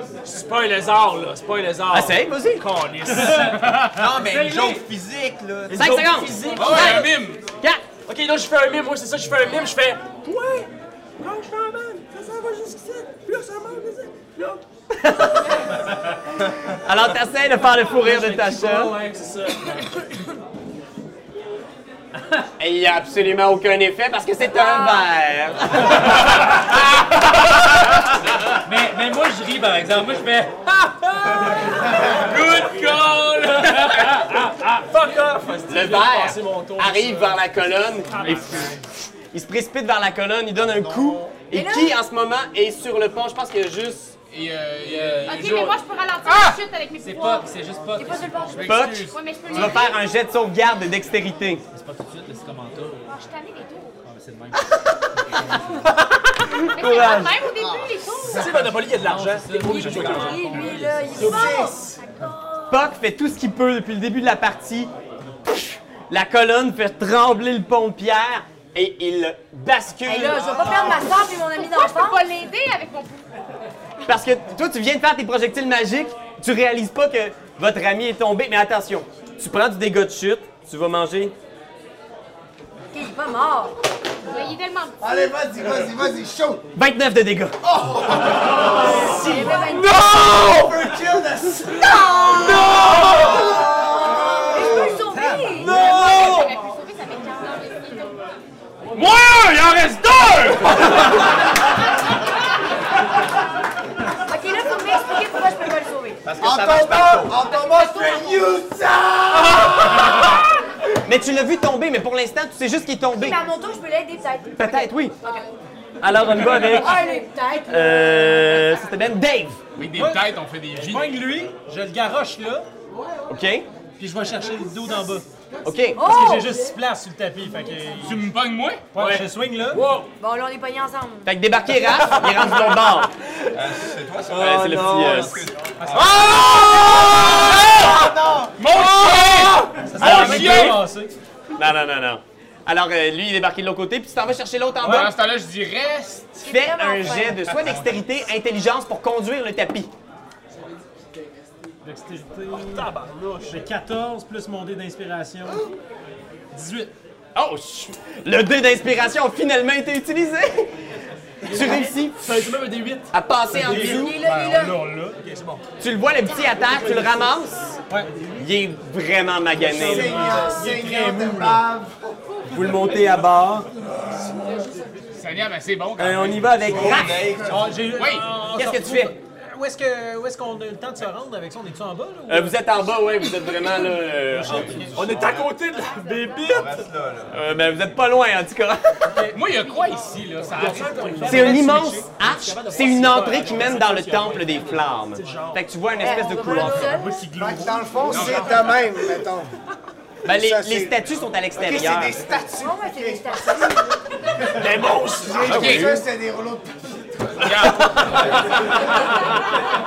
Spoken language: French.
C'est pas un lézard, là. C'est pas un lézard. Essaye, vas-y! Câlisse. Non, mais une joke physique, là. 5 Donc, secondes! physique. Ah ouais, un mime! 4! Ok, donc je fais un mime, moi c'est ça, je fais un mime, je fais. Alors, t'essayes de faire le fou rire de ta chatte. Ouais, c'est ça. Et il n'y a absolument aucun effet parce que c'est un verre. Mais, mais moi, je ris, par exemple. Moi, je fais... Good call! Fuck off! Le verre arrive vers la colonne et pff, il se précipite vers la colonne, il donne un coup. Et Mais là- qui en ce moment est sur le pont? Je pense qu'il y a juste Et euh, et, euh, Ok, il joue- mais moi, je peux ralentir la chute avec mes C'est pouvoirs. pas, c'est juste pas. T'es pas sur le bord du Poc. Ouais, mais je peux Tu vas les faire un jet de sauvegarde de dextérité. C'est pas tout de suite, mais c'est comme en tour. Ah, je t'en ai des tours. Ah, mais c'est le même. Mais c'est pas le même au début, les tours. Tu sais, Monopoly, il y a de l'argent. Oui, lui, là, il fonce! Puck fait tout ce qu'il peut depuis le début de la partie. Pff, La colonne fait trembler le pont de pierre et il bascule. Hey, là, je vais pas perdre ma soeur et mon ami Moi, je peux d'enfance. pas l'aider avec mon pouvoir. Parce que toi, tu viens de faire tes projectiles magiques, tu réalises pas que votre ami est tombé. Mais attention, tu prends du dégât de chute, tu vas manger Ok, il est pas mort. Mais Il est tellement petit. Allez, vas-y, vas-y, vas-y, chaud! 29 de dégâts. Il avait 20 Non! Overkill de ça! Je peux le sauver! J'aurais pu le sauver, ça fait 15 ans. mais il est tombé. Moi, il en reste deux! Ok, là, faut m'expliquer pourquoi je peux pas le sauver. Parce que En ça marche pas tombant, en tombant, je fais Utah! Mais tu l'as vu tomber, mais pour l'instant, tu sais juste qu'il est tombé. Mais à mon tour, je peux l'aider peut-être. Peut-être, oui. Alors, on y va avec. Allez, peut-être. Euh. C'était même Dave. Oui, des têtes, on fait des Je vies. pogne lui, je le garoche là, OK? puis je vais chercher le dos d'en bas. OK. Parce que Oh! j'ai juste 6 places sur le tapis, fait que... Tu me pognes, moi? Ouais, je swing là. Bon, là, on est pognés ensemble. Fait que débarquer Raph, il est rendu de l'autre bord. Ah! C'est toi, ça? Oh, Ouais, c'est le petit. euh, Ah! Mon chien! Ah, Mon j'ai chien! passé. Non, non, non, non. Alors, euh, lui, il est débarqué de l'autre côté, puis tu t'en vas chercher l'autre en bas. Pendant ce temps-là, je dis reste! Tu fais vraiment un fin. jet de soit dextérité, intelligence pour conduire le tapis. Dextérité. Oh, J'ai 14 plus mon dé d'inspiration. 18. Oh, chut! Le dé d'inspiration a finalement été utilisé! tu réussis C'est même un des 8. à passer en dessous. Il est là, il est là. Oh, Là, là. Ok, c'est bon. Tu le vois, le petit à terre, tu le ramasses. Ouais. Il est vraiment magané. là. Seigneur, Seigneur de bave! Vous le montez à bord. Seigneur, ben c'est bon quand Euh, même. on y va avec Raph. Ah, j'ai- Oui. on Qu'est-ce se que tu retrouve- fais? Où est-ce que- où est-ce qu'on a le temps de se rendre avec ça? On est-tu en bas, là? Euh, vous êtes en bas, ouais, vous êtes vraiment là. euh, en- On est à côté de la bébite. euh, ben, vous êtes pas loin, en tout cas. Moi, il y a quoi ici, là? Ça arrête pas. C'est une immense arche, c'est une entrée qui mène dans le temple des flammes. Fait que tu vois une espèce de On va pas couloir. le seul. Fait que dans le fond, c'est de même, mettons. Ben, les, Ça, c'est- les statues sont à Ok, l'extérieur. c'est des statues. Bon, ben, c'est des statues. J'ai trouvé ça, c'était des rouleaux de papier.